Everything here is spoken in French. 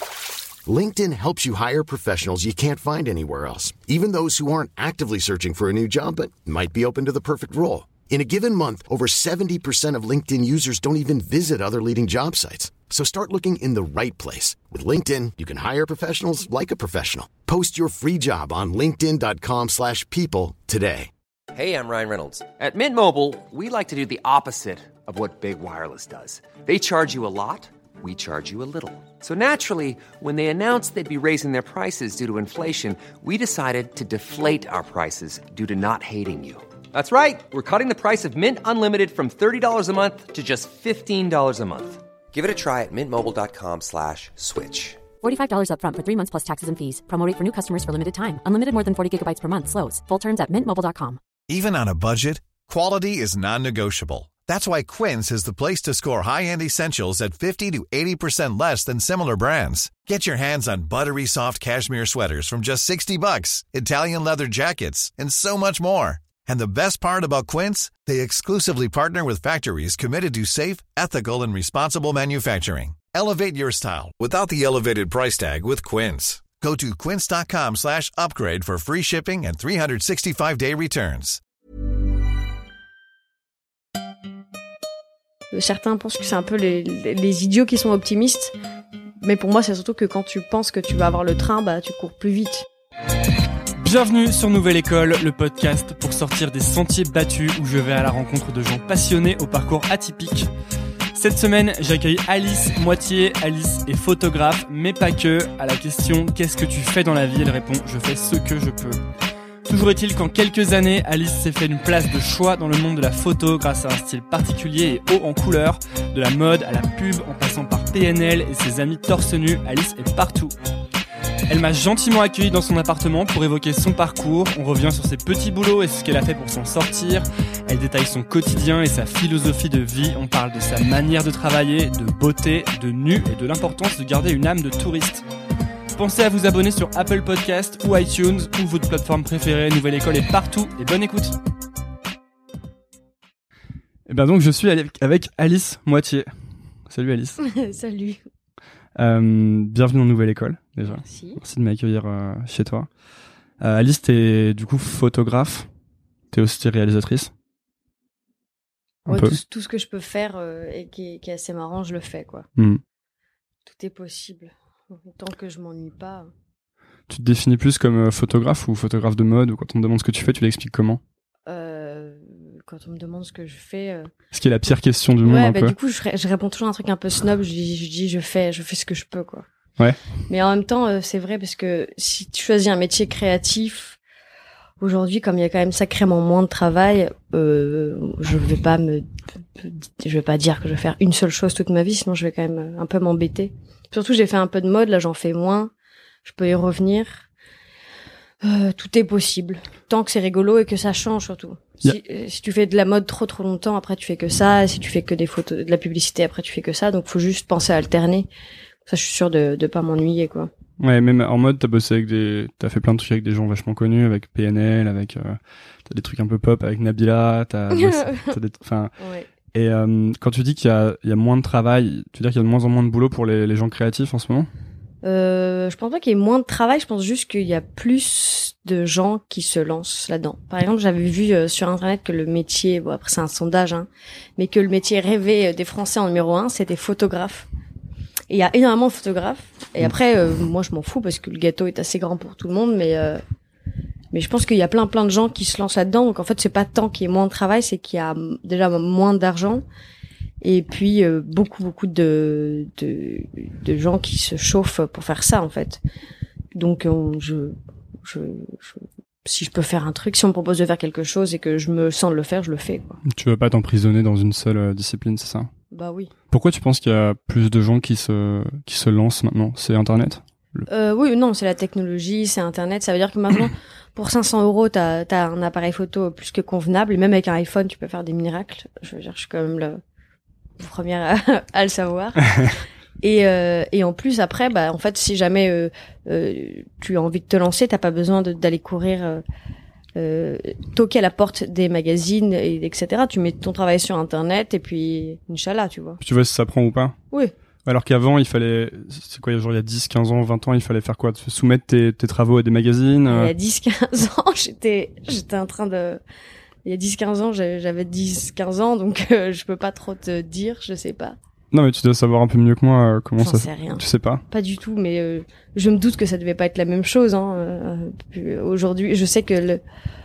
LinkedIn helps you hire professionals you can't find anywhere else, even those who aren't actively searching for a new job but might be open to the perfect role. In a given month, over 70% of LinkedIn users don't even visit other leading job sites. So start looking in the right place. With LinkedIn, you can hire professionals like a professional. Post your free job on linkedin.com slash people today. Hey, I'm Ryan Reynolds. At Mint Mobile, we like to do the opposite of what Big Wireless does. They charge you a lot, we charge you a little. So naturally, when they announced they'd be raising their prices due to inflation, we decided to deflate our prices due to not hating you. That's right. We're cutting the price of Mint Unlimited from $30 a month to just $15 a month. Give it a try at mintmobile.com slash switch. $45 upfront for three months plus taxes and fees. Promo rate for new customers for limited time. Unlimited more than 40 gigabytes per month. Slows. Full terms at mintmobile.com. Even on a budget, quality is non-negotiable. That's why Quince is the place to score high-end essentials at 50 to 80% less than similar brands. Get your hands on buttery soft cashmere sweaters from just 60 bucks, Italian leather jackets, and so much more. And the best part about Quince, they exclusively partner with factories committed to safe, ethical, and responsible manufacturing. Elevate your style without the elevated price tag with Quince. Go to quince.com slash upgrade for free shipping and 365-day returns. Certains pensent que c'est un peu les, les idiots qui sont optimistes. Mais pour moi, c'est surtout que quand tu penses que tu vas avoir le train, bah, tu cours plus vite. Bienvenue sur Nouvelle École, le podcast pour sortir des sentiers battus où je vais à la rencontre de gens passionnés au parcours atypique. Cette semaine, j'accueille Alice Moitié. Alice est photographe, mais pas que. À la question Qu'est-ce que tu fais dans la vie? Elle répond Je fais ce que je peux. Toujours est-il qu'en quelques années, Alice s'est fait une place de choix dans le monde de la photo grâce à un style particulier et haut en couleur, de la mode à la pub en passant par PNL et ses amis torse nu, Alice est partout. Elle m'a gentiment accueilli dans son appartement pour évoquer son parcours. On revient sur ses petits boulots et ce qu'elle a fait pour s'en sortir. Elle détaille son quotidien et sa philosophie de vie. On parle de sa manière de travailler, de beauté, de nu et de l'importance de garder une âme de touriste. Pensez à vous abonner sur Apple Podcast ou iTunes ou votre plateforme préférée. Nouvelle École est partout et bonne écoute. Et ben donc je suis avec Alice Moitié. Salut Alice. Salut. Euh, bienvenue en Nouvelle École déjà. Merci. Merci de m'accueillir euh, chez toi. Euh, Alice, t'es du coup photographe. T'es aussi réalisatrice. Ouais, tout, tout ce que je peux faire euh, et qui est, qui est assez marrant, je le fais. quoi. Hmm. Tout est possible. Tant que je m'ennuie pas. Tu te définis plus comme photographe ou photographe de mode ou quand on te demande ce que tu fais, tu l'expliques comment? Quand on me demande ce que je fais. euh, Ce qui est la pire question du monde Ouais, un bah peu. du coup, je, je réponds toujours un truc un peu snob. Je dis, je, dis, je fais, je fais ce que je peux, quoi. Ouais. Mais en même temps, euh, c'est vrai parce que si tu choisis un métier créatif, aujourd'hui, comme il y a quand même sacrément moins de travail, euh, je vais pas me, je vais pas dire que je vais faire une seule chose toute ma vie, sinon je vais quand même euh, un peu m'embêter. Surtout, j'ai fait un peu de mode, là, j'en fais moins. Je peux y revenir. Euh, tout est possible, tant que c'est rigolo et que ça change surtout. Si, euh, si tu fais de la mode trop trop longtemps, après tu fais que ça. Si tu fais que des photos, de la publicité, après tu fais que ça. Donc faut juste penser à alterner. Ça, je suis sûre de de pas m'ennuyer quoi. Ouais, même en mode, t'as bossé avec des, t'as fait plein de trucs avec des gens vachement connus, avec PNL, avec, euh, t'as des trucs un peu pop avec Nabila, t'as, t'as des, enfin, Ouais. et euh, quand tu dis qu'il y a, il y a moins de travail, tu veux dire qu'il y a de moins en moins de boulot pour les, les gens créatifs en ce moment? Euh, je pense pas qu'il y ait moins de travail. Je pense juste qu'il y a plus de gens qui se lancent là-dedans. Par exemple, j'avais vu euh, sur internet que le métier, bon après c'est un sondage, hein, mais que le métier rêvé euh, des Français en numéro un, c'était photographe. Et il y a énormément de photographes. Et après, euh, moi je m'en fous parce que le gâteau est assez grand pour tout le monde, mais euh, mais je pense qu'il y a plein plein de gens qui se lancent là-dedans. Donc en fait, c'est pas tant qu'il y ait moins de travail, c'est qu'il y a mm, déjà moins d'argent. Et puis euh, beaucoup beaucoup de, de de gens qui se chauffent pour faire ça en fait. Donc on- je, je, je- si je peux faire un truc, si on me propose de faire quelque chose et que je me sens de le faire, je le fais quoi. Tu veux pas t'emprisonner dans une seule euh, discipline, c'est ça? Bah oui. Pourquoi tu penses qu'il y a plus de gens qui se, qui se lancent maintenant? C'est Internet? Euh, oui, non, c'est la technologie, c'est Internet. Ça veut dire que maintenant, pour 500 euros, t'as as un appareil photo plus que convenable. Et même avec un iPhone, tu peux faire des miracles. Je veux dire, je suis quand même la première à, à le savoir. Et, euh, et en plus, après, bah, en fait, si jamais euh, euh, tu as envie de te lancer, t'as pas besoin d'aller courir euh, euh, toquer à la porte des magazines et etc. Tu mets ton travail sur internet et puis Inch'Allah, tu vois. Tu vois si ça prend ou pas? Oui. Alors qu'avant, il fallait, c'est quoi, genre il y a 10, 15 ans, 20 ans, il fallait faire quoi? Soumettre tes, tes travaux à des magazines Il y euh, a 10 15 ans, j'étais j'étais en train de il y a 10 15 ans, j'avais j'avais 10 15 ans donc euh, je peux pas trop te dire, je sais pas. Non, mais tu dois savoir un peu mieux que moi euh, comment ça. sais rien. Tu sais pas Pas du tout, mais euh, je me doute que ça devait pas être la même chose. Hein. euh, Aujourd'hui, je sais que